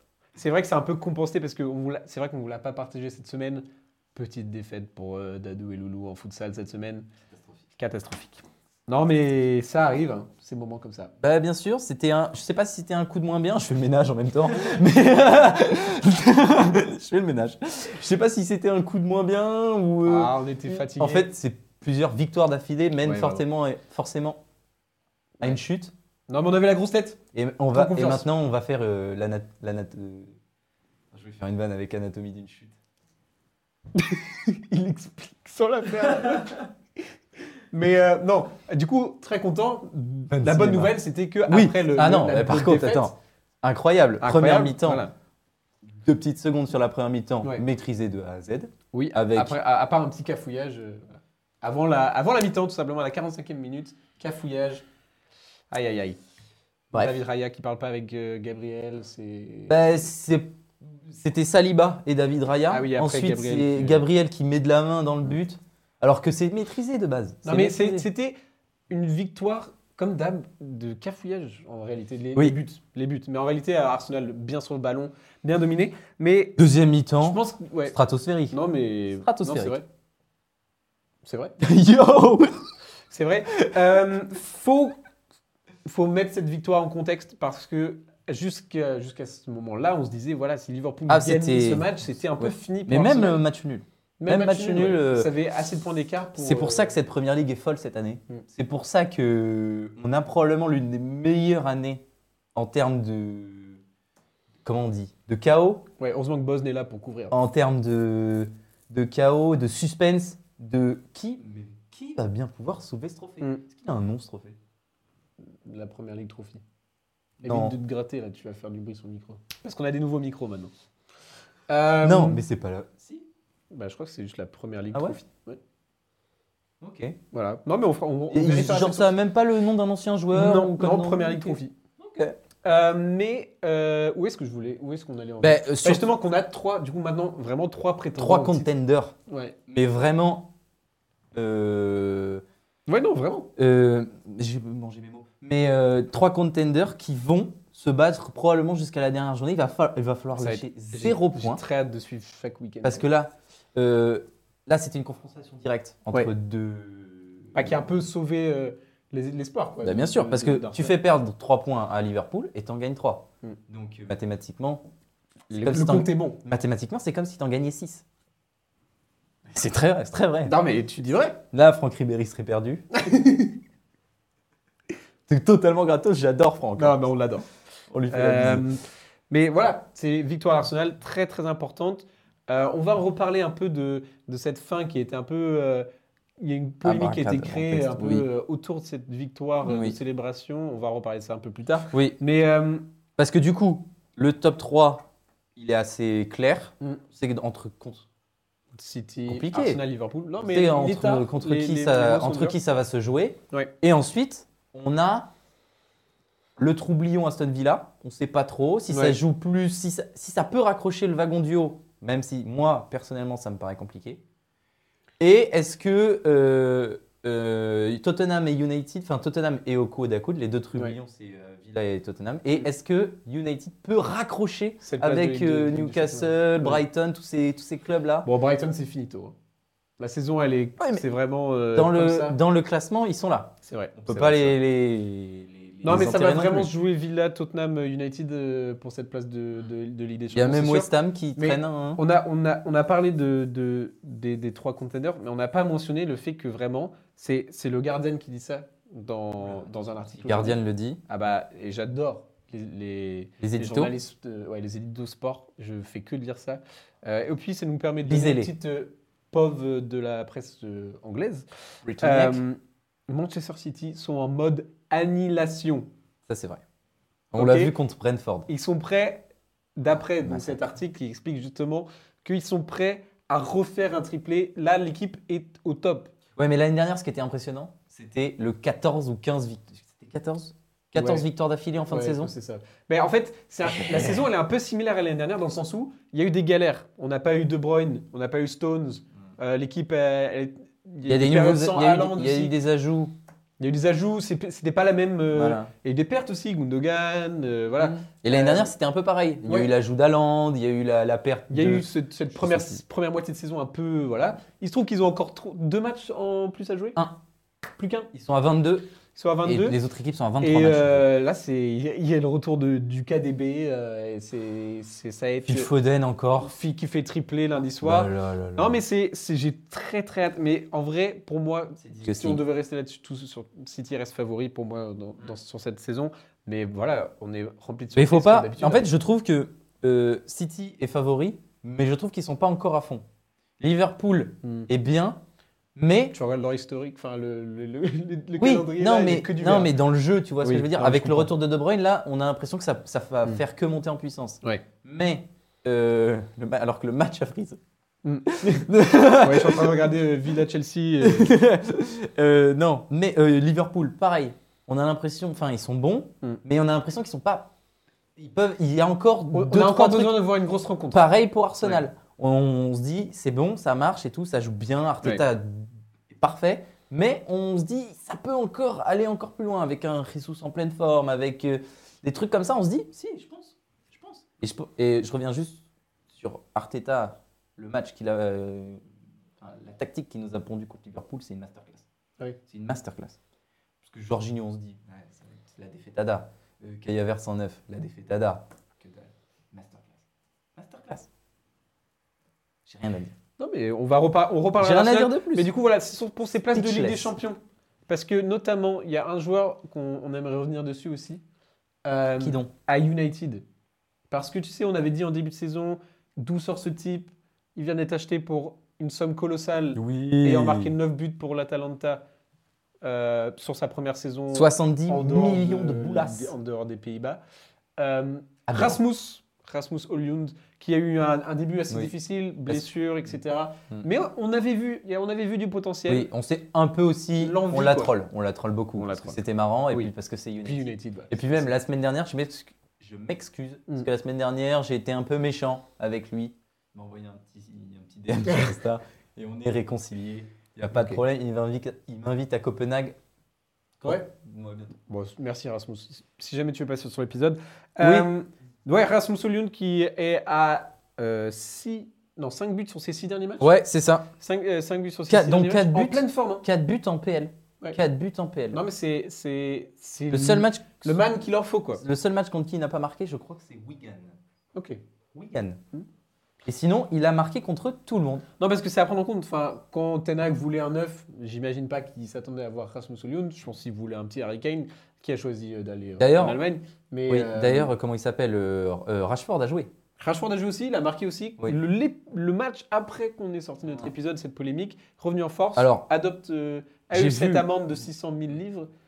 C'est vrai que c'est un peu compensé parce que on vous l'a- c'est vrai qu'on vous l'a pas partagé cette semaine. Petite défaite pour euh, Dadou et Loulou en futsal cette semaine. Catastrophique. Non mais ça arrive, hein, ces moments comme ça. Bah bien sûr, c'était un je sais pas si c'était un coup de moins bien, je fais le ménage en même temps. Mais je fais le ménage. Je sais pas si c'était un coup de moins bien ou euh, Ah, on était fatigués. En fait, c'est plusieurs victoires d'affilée mènent Ouais, fortement, et- forcément à une chute. non mais on avait la grosse tête. Et, on va, et confiance. maintenant, on va faire euh, l'anat... l'anat- euh, Je vais faire une vanne avec anatomie d'une chute. Il explique sans la faire. mais euh, non, du coup très content. de La bonne cinéma. nouvelle, c'était que Oui. après le ah le- non, la mais par grosse contre, défaite, attends. Incroyable. incroyable, Première mi-temps. voilà. Deux petites secondes sur la première mi-temps, Ouais. maîtrisée de A à Z. Oui, Avec- après, à, à part un petit cafouillage. euh, voilà. avant la, avant la mi-temps, tout simplement, à la 45e minute, cafouillage. Aïe, aïe, aïe. Bref. David Raya qui parle pas avec euh, Gabriel, c'est. Ben, c'est- c'était Saliba et David Raya. Ah oui, après Ensuite, Gabriel c'est qui- Gabriel qui met de la main dans le but, alors que c'est maîtrisé de base. non, mais c'est- maîtrisé. c'était une victoire comme d'hab de cafouillage, en réalité. Les, Oui. les buts. Les buts. Mais en réalité, à Arsenal, bien sur le ballon, bien dominé. Mais Deuxième je mi-temps, pense que. Ouais. stratosphérique. Non, mais. non, Stratosphérique. c'est vrai. C'est vrai. Yo C'est vrai. Euh, faut, faut mettre cette victoire en contexte parce que jusqu'à jusqu'à ce moment-là, on se disait voilà, si Liverpool Ah, gagnait c'était- ce match, c'était un peu Ouais. fini. Pour Mais même Arsenal. euh, match nul. même match nul, ouais. euh, ça avait assez de points d'écart pour. C'est pour ça que c'est. cette première ligue est folle cette année. Mm. C'est pour ça que on a probablement l'une des meilleures années en termes de comment on dit de chaos, Ouais, heureusement que Bosn est là pour couvrir. en termes de de chaos, de suspense, de qui mais qui va bien pouvoir sauver ce trophée. Mm. Est-ce qu'il a un nom ce trophée La première ligue trophy. Non. Évite de te gratter là, tu vas faire du bruit sur le micro. Parce qu'on a des nouveaux micros maintenant. Euh, Non, mais c'est pas là. Si. Bah, je crois que c'est juste la première ligue Ah ouais trophy. Ouais. Ok. Et Voilà. Non, mais on fera. On, on il- vérifiera genre ça ça a même pas le nom d'un ancien joueur. Non, ou comme non, dans- première ligue Ok. trophy. Ok. Euh, mais euh, où est-ce que je voulais Où est-ce qu'on allait en Ben, venir euh, Bah, sur- Justement, qu'on a trois, du coup, maintenant, vraiment trois prétendants. Trois au titre. contenders, Ouais. mais vraiment. Euh... ouais, non, vraiment. Euh, j'ai mangé mes mots. Mais euh, trois contenders qui vont se battre probablement jusqu'à la dernière journée. Il va, fa- il va falloir Ça va lâcher être- j'ai- zéro point. J'ai très hâte de suivre chaque week-end. Parce que là, euh, là c'était une confrontation directe entre Ouais. deux. Ah, qui a un peu sauvé euh, les- l'espoir, quoi. Euh, Bah, bien de- sûr, de- parce de- que tu d'Arsenal. fais perdre 3 points à Liverpool et t'en gagnes 3. Hmm. Donc euh, mathématiquement, c'est Le, comme si le t'en- compte est bon. mathématiquement, c'est comme si t'en gagnais 6. C'est très, vrai, c'est très vrai. Non, mais tu dis vrai. Là, Franck Ribéry serait perdu. c'est totalement gratos, j'adore Franck. Non, mais on l'adore. On lui fait la Euh, bise. mais voilà, c'est victoire Arsenal très très importante. Euh, on va reparler un peu de, de cette fin qui était un peu. euh, il y a une polémique qui a été Abracadabra, créée un peu oui. euh, autour de cette victoire euh, Oui. de célébration. On va reparler de ça un peu plus tard. Oui, Mais euh, parce que du coup, le top 3, il est assez clair. Mm. C'est entre, contre, City, Compliqué. Arsenal, Liverpool. Non, mais c'est il est entre, tard. contre, Les- qui, les- les ça, matchs sont entre durs. qui ça va se jouer. Ouais. Et ensuite, on a le troublion Aston Villa. On ne sait pas trop si ça Ouais. joue plus, si ça, si ça peut raccrocher le wagon du haut, même si moi, personnellement, ça me paraît compliqué. Et est-ce que euh, euh, Tottenham et United, enfin Tottenham et Oko Dakoud, les deux troublions, c'est euh, Villa et Tottenham. Et est-ce que United peut raccrocher Cette place de avec Ligue Mm. de- euh, Ligue des Newcastle, Champions. Brighton, tous ces, tous ces clubs-là. Bon, Brighton, c'est finito. hein. La saison, elle est. Ouais, mais- c'est vraiment. euh, dans, comme le, ça. dans le classement, ils sont là. C'est vrai. On peut c'est pas vrai, ça. les, les- les- Non, les mais ça enterrer va non vraiment plus. se jouer Villa, Tottenham, United euh, pour cette place de, de, de Ligue des Il y a Champions. même c'est sûr. West Ham qui Mais- traîne un. hein. On a, on a, on a parlé de, de- des, des trois contenders, mais on n'a pas mentionné le fait que vraiment, c'est c'est le Guardian qui dit ça dans, dans un article. Guardian le dit. Ah bah, et j'adore les, les, Les les éditos. journalistes, euh, ouais, les éditos sport, je fais que de lire ça. Euh, et puis, ça nous permet de une Lisez-les. petite euh, pov de la presse euh, anglaise. Euh, Euh, Manchester City sont en mode annihilation. ça, c'est vrai. On Ok. l'a vu contre Brentford. Ils sont prêts, d'après donc, Massacre. cet article qui explique justement qu'ils sont prêts à refaire un triplé. Là, l'équipe est au top. Ouais, mais l'année dernière, ce qui était impressionnant, c'était le 14 ou 15 victoires. C'était 14 14 Ouais. victoires d'affilée en fin de Ouais, saison. C'est ça. Mais en fait, c'est un- la saison, elle est un peu similaire à l'année dernière dans le sens où il y a eu des galères. On n'a pas eu De Bruyne, on n'a pas eu Stones. Euh, L'équipe, elle- elle- Il y a des périodes nouveaux- sans il y a eu- Haaland il y a eu aussi. des ajouts. Il y a eu des ajouts, c'est- c'était pas la même. euh, Voilà. Il y a eu des pertes aussi, Gundogan, euh, voilà. Mm. Et l'année Euh, dernière, c'était un peu pareil. Il y a ouais. eu l'ajout d'Alland, il y a eu la, la perte. Il y a de- eu ce- cette Je première, sais première moitié de saison un peu. Voilà. Il se trouve qu'ils ont encore trop- deux matchs en plus à jouer Un. Plus qu'un. Ils sont à 22, Ils sont à et 22. les autres équipes sont à 23 Et matchs. euh, là, c'est- il y a le retour de, du KDB. euh, et c'est c'est- ça va être. Phil Foden encore. Fi- qui fait tripler lundi soir. Oh là là là là. Non, mais c'est, c'est- j'ai très très hâte. Mais en vrai, pour moi, si on disgusting. devait rester là-dessus, tout sur City reste favori pour moi dans, dans- sur cette saison. Mais voilà, on est rempli de Mais il faut surprises, comme pas. d'habitude. En fait, je trouve que euh, City est favori, mais je trouve qu'ils sont pas encore à fond. Liverpool Hmm. est bien, mais tu regardes leur historique, enfin le, le- le- le- le oui, calendrier. non là, il y a mais que du non vert. mais dans le jeu, tu vois ce Oui, que je veux dire. non, je Avec le comprends. retour de De Bruyne, là, on a l'impression que ça, ça va Hmm. faire que monter en puissance. Ouais. Mais euh, le ma- alors que le match à Frise, Mm. Ouais, je suis en train de regarder euh, Villa Chelsea. euh, Euh, non, mais euh, Liverpool, pareil. On a l'impression, enfin, ils sont bons, Mm. mais on a l'impression qu'ils sont pas. Ils peuvent. Il y a encore on deux, a trois encore trucs. besoin de voir une grosse rencontre. Pareil pour Arsenal. On, on se dit, c'est bon, ça marche et tout, ça joue bien, Arteta est parfait. Mais on se dit, ça peut encore aller encore plus loin avec un Jesus en pleine forme, avec euh, des trucs comme ça. On se dit, si, je pense, je pense. Et je, et je reviens juste sur Arteta, le match qu'il a, euh, enfin, la tactique qu'il nous a pondue contre Liverpool, c'est une masterclass. Ah oui. C'est une masterclass. Parce que Jorginho, on se dit, ouais, ça va être- c'est la défaite Ada. Euh, Kaya Verts en neuf, la défaite Ada. Que dalle. Masterclass. Masterclass. J'ai rien à dire. Non, mais on va repar- on reparlera. J'ai rien à d'Arsenal. dire de plus. Mais du coup, voilà, c'est sur- pour ces places de Ligue des Speechless. Champions. Parce que notamment, il y a un joueur qu'on on aimerait revenir dessus aussi. Euh, Qui donc à United. Parce que tu sais, on avait dit en début de saison, d'où sort ce type Il vient d'être acheté pour une somme colossale Oui. et a marqué 9 buts pour l'Atalanta euh, sur sa première saison 70 en dehors millions de, boulasses. En dehors des Pays-Bas. Euh, Ah, bien. Rasmus, Rasmus Oljund, qui a eu un, un début assez Oui. difficile, blessure, etc. Mm. Mais on avait vu, on avait vu du potentiel. Oui, on sait un peu aussi. L'envie, On la quoi. troll. On la troll beaucoup. On la parce que troll. C'était marrant et Oui. puis parce que c'est United. Puis United, voilà. Et puis même la semaine dernière, je m'excu- je m'excuse parce Mm. que la semaine dernière, j'ai été un peu méchant avec lui. Il m'a envoyé un petit, un petit DM sur Insta et on est réconciliés. Il n'y a pas de Ok. problème. Il m'invite, il m'invite à Copenhague. Ouais. Ouais, bientôt. Bon, merci Rasmus. Si jamais tu veux passer sur l'épisode. Oui. Euh, ouais, Rasmus Oljund qui est à 6 non 5 buts sur ses 6 derniers matchs. Ouais, c'est ça. 5, buts sur ses Quatre- 6 donc derniers quatre matchs. En buts. pleine forme. hein. 4 buts en PL. Ouais. 4 buts en PL. Non mais c'est c'est c'est le seul match le man qu'il leur faut quoi. le seul match contre qui il n'a pas marqué, je crois que c'est Wigan. OK. Wigan. Mm. Et sinon, il a marqué contre tout le monde. Non parce que c'est à prendre en compte enfin quand Ten Hag voulait un 9, j'imagine pas qu'il s'attendait à voir Rasmus Oljund, je pense qu'il voulait un petit Harry Kane qui a choisi euh, d'aller euh, D'ailleurs- en Allemagne mais Oui, euh, d'ailleurs, euh, comment il s'appelle euh, euh, Rashford a joué. Rashford a joué aussi, il a marqué aussi. Oui. Le, l'ép- le match après qu'on ait sorti notre épisode, cette polémique, revenu en force, Alors, adopte euh, a j'ai eu cette vu- amende de 600 000 livres.